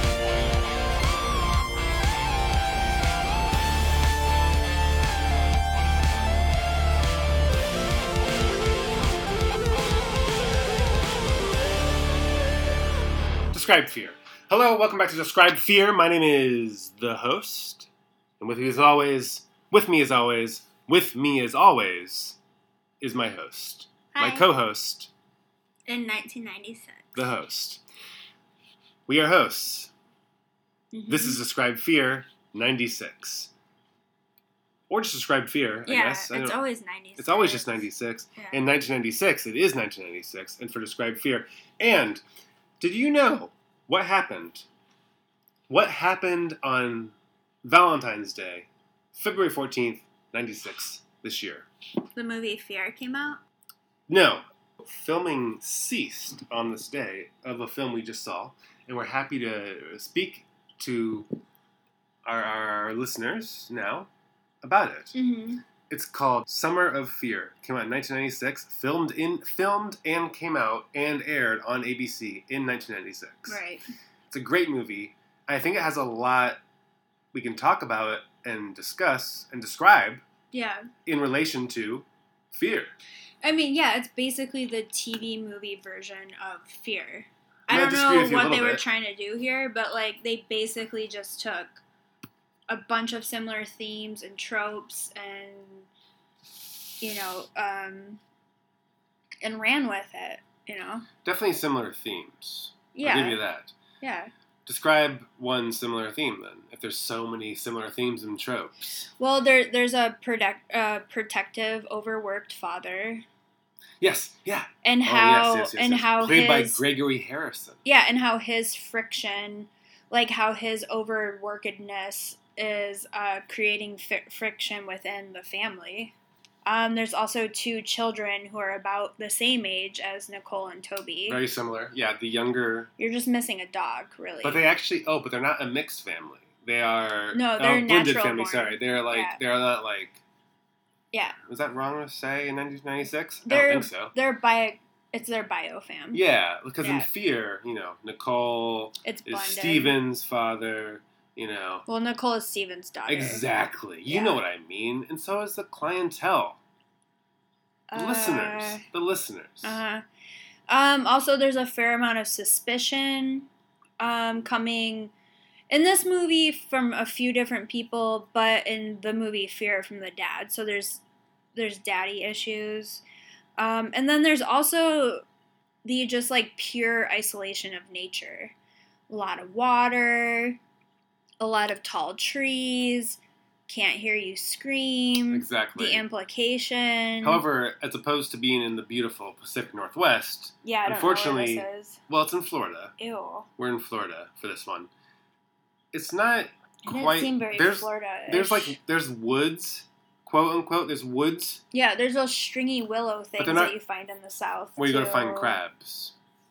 Describe fear. Hello, welcome back to Describe Fear. My name is the host, and with me as always, with me as always, with me as always, is my host, my Hi. co-host, in 1996. the host. We are hosts. This Mm-hmm. is Describe Fear '96, or just Describe Fear. I yeah. guess I it's don't- always 96. it's always just '96. Yeah. In 1996, it is 1996, and for Described Fear. And did you know what happened? What happened on Valentine's Day, February 14th, 96, this year? The movie Fear came out. No, filming ceased on this day of a film we just saw, and we're happy to speak to our, our listeners now about it. Mm-hmm. It's called Summer of Fear. Came out in 1996. Filmed in filmed and came out and aired on ABC in 1996. Right. It's a great movie. I think it has a lot we can talk about and discuss and describe Yeah. in relation to fear. I mean, yeah, it's basically the TV movie version of Fear. I I don't disagree with know you a what they little were bit. trying to do here, but like they basically just took a bunch of similar themes and tropes and you know um and ran with it, you know. Definitely similar themes. I'll give Yeah. you that. Yeah. Describe one similar theme then. If there's so many similar themes and tropes. Well, there there's a protect, uh, protective, overworked father, Yes. Yeah. and Oh, how yes, yes, yes, and yes. how played by his Gregory Harrison. yeah, and how his friction, like how his overworkedness is uh, creating fi- friction within the family. Um, there's also two children who are about the same age as Nicole and Toby. Very similar. Yeah, the younger You're just missing a dog, really. But they actually, oh, but they're not a mixed family. They are No, they're blended natural family. born. Sorry, they're like Yeah. they're not like. Yeah. Was that wrong to say in 1996? I They're- don't think so. They're bio. It's their bio fam. Yeah, because in Yeah. Fear, you know, Nicole it's is blended. Steven's father. You know, Well, Nicole is Steven's daughter. exactly. You Yeah. know what I mean. And so is the clientele, the Uh, listeners, the listeners. Uh-huh. Um, also, there's a fair amount of suspicion um, coming in this movie from a few different people, but in the movie Fear from the dad. So there's there's daddy issues, um, and then there's also the just like pure isolation of nature. A lot of water, a lot of tall trees. Can't hear you scream. Exactly. The implication. However, as opposed to being in the beautiful Pacific Northwest, yeah, I don't unfortunately- know where this is. well, it's in Florida. Ew. We're in Florida for this one. It's not It didn't quite- seem very there's- Florida. There's like there's woods, quote unquote. There's woods yeah, there's those stringy willow things they're not- that you find in the south. where you go to too. find crabs,